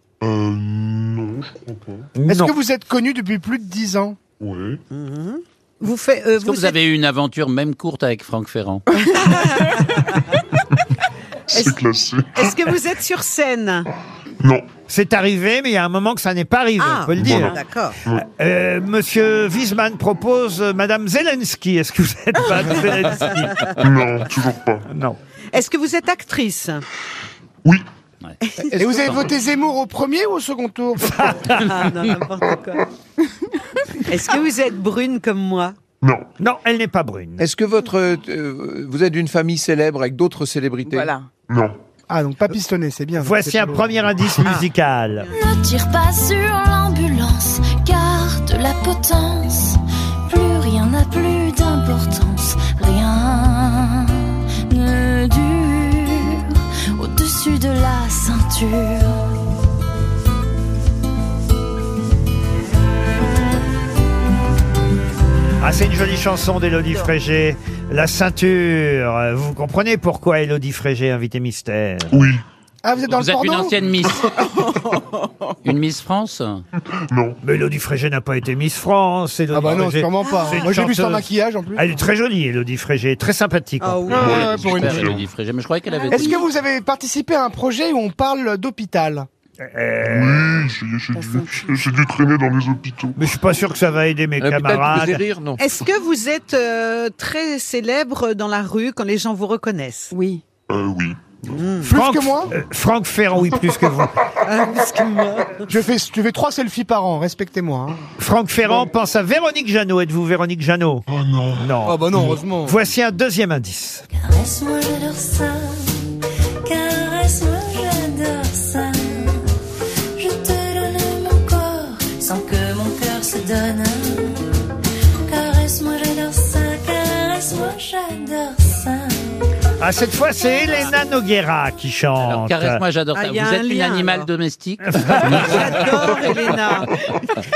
Euh, non, je crois pas. Est-ce que vous êtes connu depuis plus de 10 ans Oui. Vous faites. Est-ce que vous avez eu une aventure même courte avec Franck Ferrand C'est classé. Est-ce que vous êtes sur scène Non. C'est arrivé, mais il y a un moment que ça n'est pas arrivé, Ah, on peut le dire. voilà. D'accord. Euh, Monsieur Wiesmann propose euh, Madame Zelensky. Est-ce que vous êtes Madame Zelensky Non, toujours pas. Non. Est-ce que vous êtes actrice Et vous avez voté Zemmour au premier ou au second tour Ah, non, n'importe quoi. Est-ce que vous êtes brune comme moi Non. Non, elle n'est pas brune. Est-ce que votre, euh, vous êtes d'une famille célèbre avec d'autres célébrités Voilà. Non. Ah, donc pas pistonné, c'est bien. Voici un premier indice musical. Ne tire pas sur l'ambulance, garde la potence. Plus rien n'a plus d'importance, rien ne dure au-dessus de la ceinture. Ah, c'est une jolie chanson d'Élodie Frégé. La ceinture. Euh, Vous comprenez pourquoi Élodie Frégé, invité mystère Oui. Ah, vous êtes dans Vous le êtes une porno ancienne Miss. une Miss France Non. Mais Élodie Frégé n'a pas été Miss France. Élodie Ah bah non, Frégé- sûrement pas. c'est une Moi, j'ai vu son chanteuse. maquillage, en plus. Elle est très jolie, Élodie Frégé, très sympathique. Ah en plus. Ouais, ouais, pour une Super, fille. Élodie Frégé, mais je croyais qu'elle avait Est-ce été- que vous avez participé à un projet où on parle d'hôpital Oui, j'ai- j'ai dû, j'ai dû traîner dans les hôpitaux. Mais je suis pas sûr que ça va aider Ah, mes camarades. Est-ce que vous êtes euh, très célèbre dans la rue quand les gens vous reconnaissent Oui. Euh, oui. Hmm. Franck- que moi euh, Franck Ferrand, oui, plus que vous. Je fais, je fais trois selfies par an, respectez-moi. hein. Franck Ferrand pense à Véronique Jeannot. Êtes-vous Véronique Jeannot Oh non. Non. Ah bah non, heureusement. Voici un deuxième indice. Caresse-moi, j'adore ça. Caresse-moi, j'adore ça. Je te donne mon corps sans que mon cœur se donne. Caresse-moi, j'adore ça. Caresse-moi, j'adore ça. Ah, cette fois, c'est Elena Noguera qui chante. Caresse-moi, j'adore Ah, ça. il Vous y a un êtes une lien, animale alors. domestique J'adore Elena.